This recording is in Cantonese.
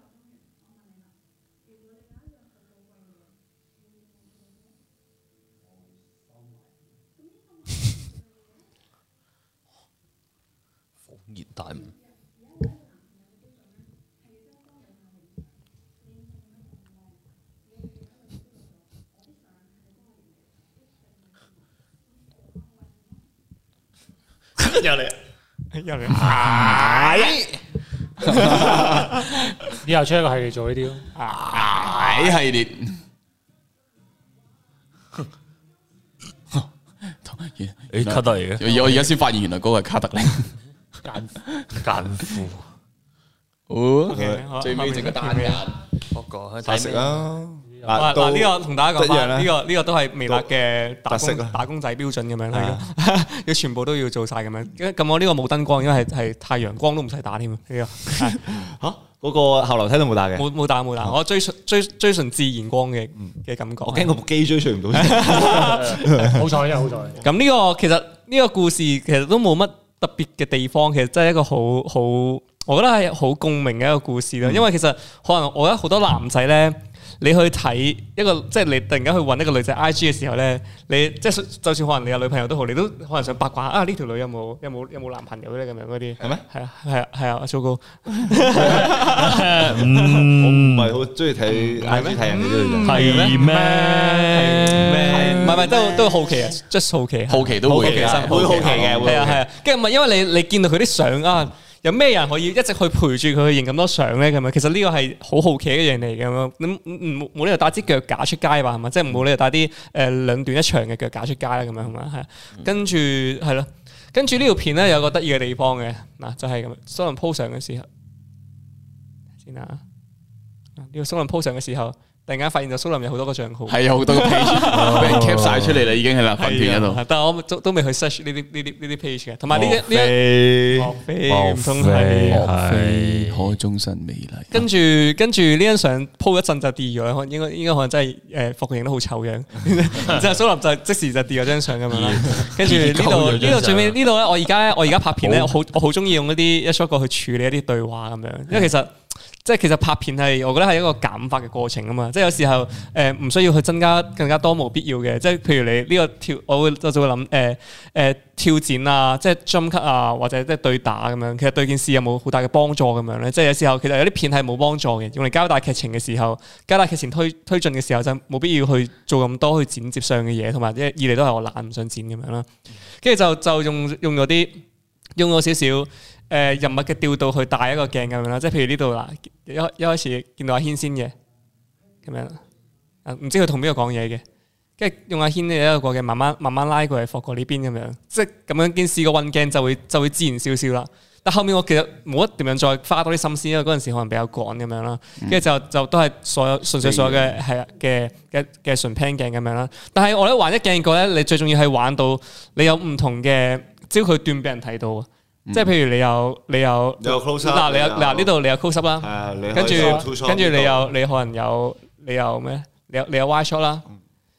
熱大五。又嚟，又嚟，哎呀以後出一個系列做呢啲咯。矮系列。你咳得嚟嘅而我而家先發現，原來嗰個係卡特玲。奸夫，哦 OK，好最尾整個單眼。我講特色啦。哇嗱，到嗱呢個同大家講一樣啦翻，呢個呢個都係微辣嘅打特色啦工打工仔標準咁樣啦啊， 要全部都要做晒咁樣。咁我呢個冇燈光，因為係係太陽光都唔使打添啊。呢個吓嗰個後樓梯都冇打嘅，冇冇打冇打，我追純追追純自然光嘅嘅感覺。我驚個部機追隨唔到。好彩真係好彩。咁呢個其實呢個故事其實都冇乜特別嘅地方，其實真係一個好好，我覺得係好共鳴嘅一個故事嗯啦。因為其實可能我覺得好多男仔咧，你去睇一個即係你突然間去揾一個女仔 IG 嘅時候咧，你即係就算可能你有女朋友都好，你都可能想八卦啊呢條女有冇有冇有冇男朋友咧咁樣嗰啲。係咩？係啊係啊係啊，阿糟糕！我唔嗯，係好中意睇 I G 睇人哋呢度。係咩？唔係唔係，都都好奇啊，just 好奇啊。好奇都會嘅，好奇心會好奇嘅會係啊係啊，跟住咪因為你你見到佢啲相啊，有咩人可以一直去陪住佢去影咁多相咧？咁樣其實呢個係好好奇嘅一樣嚟嘅咁樣，咁唔冇理由帶支腳架出街吧？係嘛，即係冇理由帶啲誒兩段一長嘅腳架出街啦咁樣係嘛，係啊跟住係咯，跟住呢條片咧有個得意嘅地方嘅嗱，就係咁樣，蘇林 po 相嘅時候先啊，啊呢個蘇林 po 相嘅時候，突然間發現咗蘇林有好多個帳號。係有好多個 page 俾人 cap 晒出嚟啦，已經係啦，粉係團啊嗰度。但係我都都未去 search 呢啲呢啲呢啲 page 嘅，同埋呢一呢一飛莫非唔通係？莫非係可終身美麗？跟住跟住呢張相 po 一陣就 delete 咗啦，可能應該應該可能真係誒服影得好醜 樣，然之後蘇林就即時就 delete 咗張相咁樣啦。跟住呢 度呢度最尾呢度咧，我而家我而家拍片咧，我好我好中意用嗰啲一 shot 過去處理一啲對話咁樣，因為其實。即係其實拍片係，我覺得係一個減法嘅過程啊嘛。即係有時候誒唔、需要去增加更加多無必要嘅。即係譬如你呢個跳，我會我就會諗誒誒跳剪呃啊，即係 jump cut 啊，或者即係對打咁樣。其實對件事有冇好大嘅幫助咁樣咧？即係有時候其實有啲片係冇幫助嘅，用嚟交代劇情嘅時候，交代劇情推推進嘅時候就冇必要去做咁多去剪接上嘅嘢，同埋一二嚟都係我懶唔想剪咁樣啦。跟住就就用用咗啲用咗少少。誒、人物嘅調度去帶一個鏡咁樣啦，即係譬如呢度啦，一一開始見到阿軒先嘅，咁樣，啊唔知佢同邊個講嘢嘅，跟住用阿軒嘅一個嘅慢慢慢慢拉過嚟，霍過呢邊咁樣，即係咁樣件事個運鏡就會就會自然少少啦。但後面我其實冇一點樣再花多啲心思，因為嗰陣時可能比較趕咁樣啦，跟住就就都係所有純粹所有嘅係啊嘅嘅嘅純 pan 鏡咁樣啦。但係我咧玩一鏡過咧，你最重要係玩到你有唔同嘅焦距段俾人睇到啊！即係譬如你有你有你有 close up，嗱你有你有嗱呢度你有 close up 啦係，啊，你跟住可以 two shot 跟住你呢有你可能有你有咩？你有你有 Y shot 啦，嗯